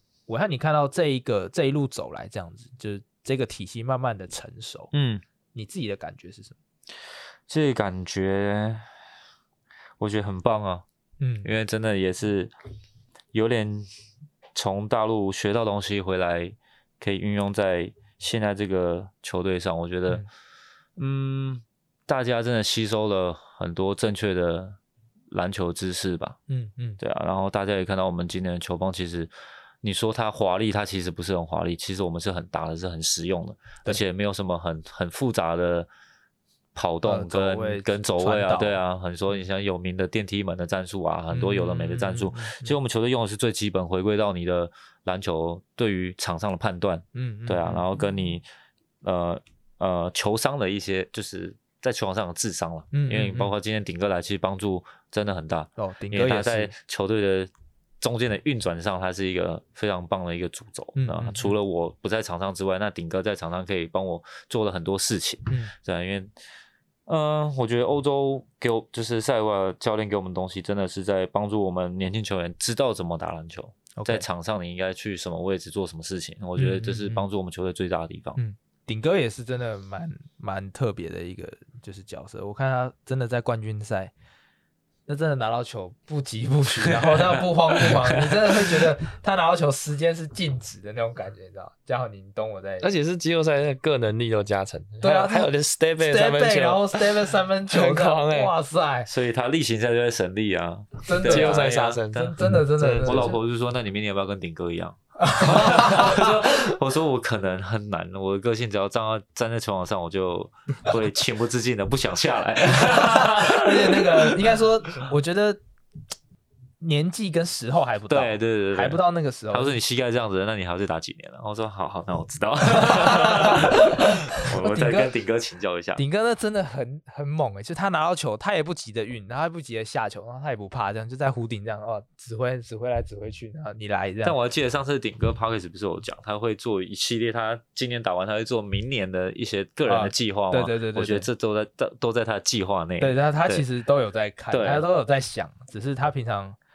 我和你看到这一个这一路走来这样子，就是这个体系慢慢的成熟，嗯，你自己的感觉是什么？这感觉我觉得很棒啊，嗯因为真的也是有点从大陆学到东西回来，可以运用在现在这个球队上。我觉得，嗯大家真的吸收了很多正确的篮球知识吧。嗯嗯，对啊，然后大家也看到我们今年的球风，其实你说它华丽，它其实不是很华丽，其实我们是很打的是很实用的，对而且没有什么很很复杂的跑呃动走跟、位跟走位传啊，导对啊，很多你像有名的电梯门的战术啊，很多有的没的战术，嗯嗯嗯嗯其实我们球队用的是最基本，回归到你的篮球对于场上的判断，嗯，嗯对啊，嗯然后跟你呃呃球商的一些就是。在球场上的智商了，嗯因为嗯包括今天顶哥来，其实帮助真的很大。哦，顶因为哥他也在是，球队的中间的运转上，他是一个非常棒的一个主轴。嗯那嗯除了我不在场上之外，那顶哥在场上可以帮我做了很多事情。嗯对啊，因为，嗯、我觉得欧洲给我就是塞尔维亚教练给我们的东西，真的是在帮助我们年轻球员知道怎么打篮球， ，OK，在场上你应该去什么位置做什么事情。我觉得这是嗯嗯嗯帮助我们球队最大的地方。嗯顶哥也是真的蛮蛮特别的一个就是角色，我看他真的在冠军赛，那真的拿到球不急不徐，然后那不慌不忙，你真的会觉得他拿到球时间是静止的那种感觉，你知道？嘉豪，你懂我在。而且是季后赛那个个能力都加成，对啊还有还有连 step back 三 step 分 back，球，然后 step back 三分球，很狂欸哇塞，所以他例行赛就在省力啊，真的季对后啊对赛啊杀嗯神，真真真的真的，真的我真老的婆就说：“那你明年要不要跟顶哥一 样？”我说：“我说我可能很难，我的个性只要站到站在球场上，我就会情不自禁的不想下 来。而且那个应该说，我觉得年纪跟时候还不到，对”对对对对，还不。到那个时候他。说：“你膝盖这样子，那你还要再打几年啊了？”我说：“好好，那我 知道。我”我再跟顶哥请教一下。顶哥那真的很很猛哎、就他拿到球，他也不急着运，然后他也不急着下球，然后他也不怕，这样就在弧顶这样哦，指挥指挥来指挥去，然后你来这样。但我还记得上次顶哥 p o c k e t 不是有讲，他会做一系列，他今年打完，他会做明年的一些个人啊的计划对嘛？对对对我觉得对这都在都都在他的计划内。对，然后他对其实都有在看，对他都有在想，只是他平常